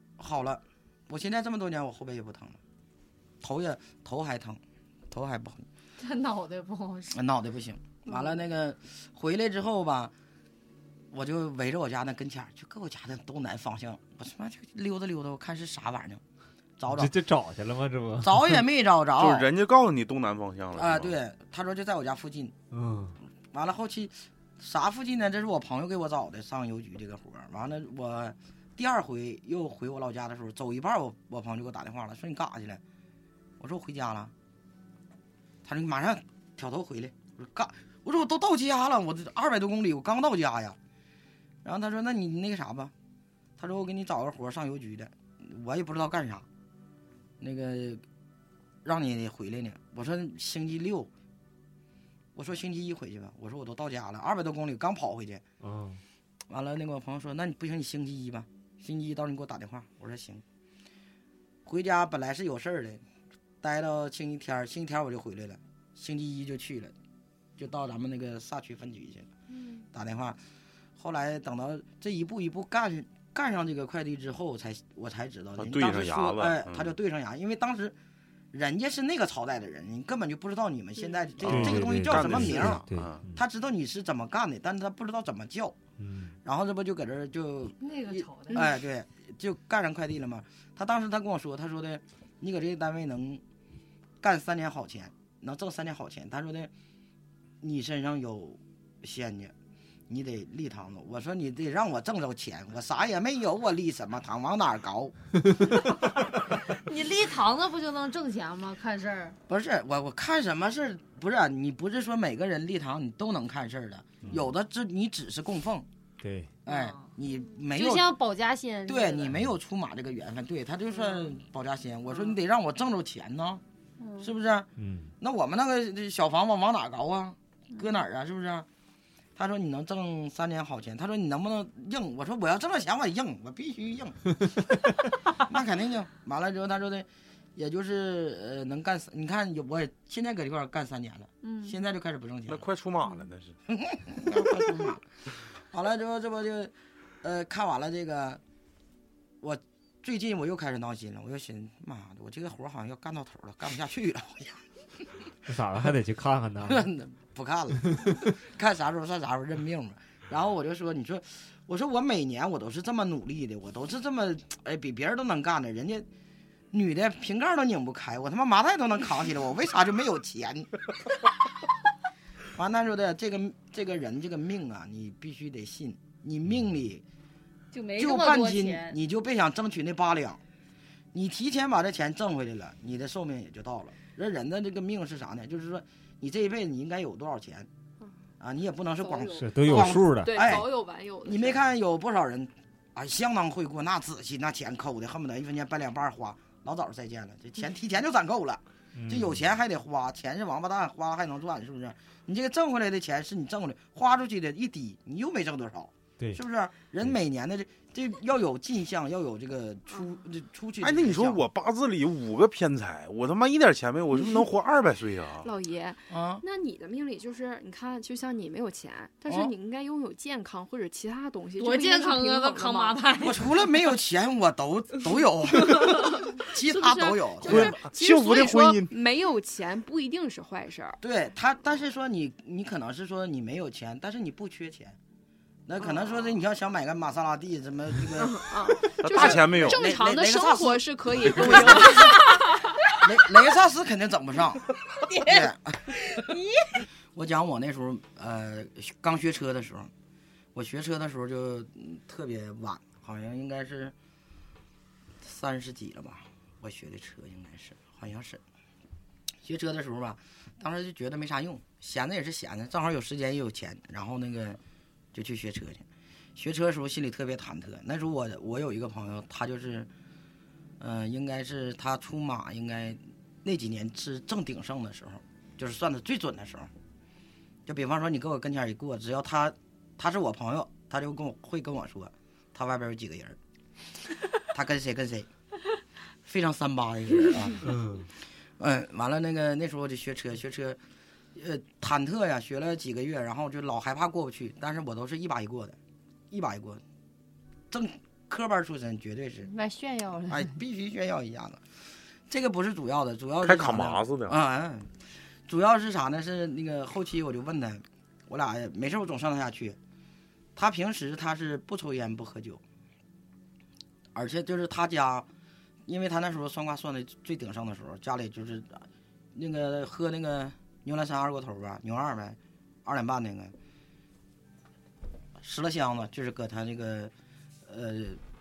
好了，我现在这么多年我后背也不疼了，头也头还疼，头还不好。他脑袋不好使。啊脑袋不行。完了那个回来之后吧，我就围着我家那跟前儿，就各我家的东南方向，我他妈就溜达溜达，我看是啥玩意儿，找找这，这找去了吗？这不，找也没找着。就是人家告诉你东南方向了啊，是吧，对，他说就在我家附近。嗯完了后期啥附近呢？这是我朋友给我找的，上邮局这个活儿。完了我第二回又回我老家的时候，走一半儿我我朋友就给我打电话了，说你干啥去了？我说我回家了。他说你马上挑头回来。我说干，我说我都到家了，我这二百多公里，我刚到家呀。然后他说那你那个啥吧，他说我给你找个活儿上邮局的，我也不知道干啥，那个让你回来呢。我说星期六。我说星期一回去吧，我说我都到家了，二百多公里刚跑回去，嗯完了，那个我朋友说，那你不行，你星期一吧，星期一到时候你给我打电话。我说行。回家本来是有事儿的，待到星期天儿，星期天儿我就回来了，星期一就去了，就到咱们那个萨区分局去了，打电话。后来等到这一步一步干干上这个快递之后，我才我才知道他的，人对当上时牙说，了哎，嗯他就对上牙，因为当时人家是那个朝代的人，你根本就不知道你们现在这对这个对东西对叫干什的么是名儿，对，啊他知道你是怎么干的，但是他不知道怎么叫。嗯然后这不就搁这儿就，那个一朝代，哎，对，就干上快递了嘛。他当时他跟我说，他说的，你搁这个单位能干三年好钱，能挣三年好钱。他说的，你身上有仙家，你得立堂子。我说你得让我挣着钱，我啥也没有，我立什么堂？往哪儿搞？你立堂子不就能挣钱吗？看事儿，不是我，我看什么事儿不是啊、你不是说每个人立堂你都能看事儿的，有的只你只是供奉，对，哎啊，你没有就像保家仙似的。对你没有出马这个缘分，对他就算保家仙。我说你得让我挣着钱呢，嗯是不是？嗯那我们那个小房往往哪搞啊？搁哪儿啊？是不是？他说你能挣三年好钱，他说你能不能硬？我说 我要挣着钱我也硬，我必须硬，那肯定硬。完了之后他说的，也就是呃能干三，你看有我现在搁这块儿干三年了，嗯现在就开始不挣钱那了，快出马了，那是。快出马。完了之后，这不就，呃，看完了这个，我最近我又开始闹心了，我又寻思，妈的，我这个活儿好像要干到头了，干不下去了，咋的还得去看 看呢？不看了， 看啥时候算啥时候，认命吧。然后我就说，你说，我说我每年我都是这么努力的，我都是这么，哎，比别人都能干的，人家女的瓶盖都拧不开，我他妈麻袋都能扛起来，我为啥就没有钱？ 完，他说的这个这个人这个命啊，你必须得信，你命里就没这就么半多斤钱，。你就别想争取那八两。你提前把这钱挣回来了，你的寿命也就到了。人人的这个命是啥呢？就是说，你这一辈子你应该有多少钱，啊，你也不能是光嗯早有是都有数的，对，哎早有晚有的事儿。你没看有不少人，啊，相当会过，那仔细，那钱抠的，恨不得一分钱掰两半儿花，老早就再见了，这钱提前就攒够了，嗯就有钱还得花，钱是王八蛋，花还能赚，是不是？你这个挣回来的钱是你挣回来，花出去的一滴，你又没挣多少，对是不是？人每年的这这要有进项，要有这个出嗯这出去的哎，进项。那你说我八字里五个偏财，我他妈一点钱没有，我是不是能活二百岁啊？老爷，啊，那你的命里就是，你看，就像你没有钱，但是啊你应该拥有健康或者其他东西，多健康啊，都都扛麻袋。我除了没有钱，我 都都有， 其他都有。就是其实幸福所以的说婚姻没有钱不一定是坏事儿。对他，但是说你你可能是说你没有钱，但是你不缺钱，那可能哦说的你要想买个玛莎拉蒂什么这 个啊，就是大钱没有，正常的生活是可以供应哪哪个雷雷克萨斯肯定整不上。对， 我讲我那时候呃刚学车的时候，我学车的时候就嗯特别晚，好像应该是三十几了吧，我学的车应该是好像是学车的时候吧，当时就觉得没啥用，闲着也是闲着，正好有时间也有钱，然后那个就去学车去。学车的时候心里特别忐忑，那时候我我有一个朋友，他就是，嗯、应该是他出马应该那几年是正鼎盛的时候，就是算的最准的时候。就比方说你跟我跟前一过，只要他他是我朋友，他就跟我会跟我说，他外边有几个人儿，他跟谁跟谁，非常三八的一个人啊。嗯，嗯，完了那个那时候我就学车，学车，呃，忐忑呀，学了几个月，然后就老害怕过不去，但是我都是一把一过的，一把一过的，正科班出身，绝对是，外炫耀了， 哎，必须炫耀一下子。这个不是主要的，主要是开啥卡呢麻似的。啊、嗯，主要是啥呢？是那个后期我就问他，我俩也没事，我总上他家去。他平时他是不抽烟不喝酒，而且就是他家，因为他那时候算卦算的最鼎盛的时候，家里就是那个喝那个牛栏山二锅头吧，牛二呗，二点半那个，拾了箱子就是搁他那个呃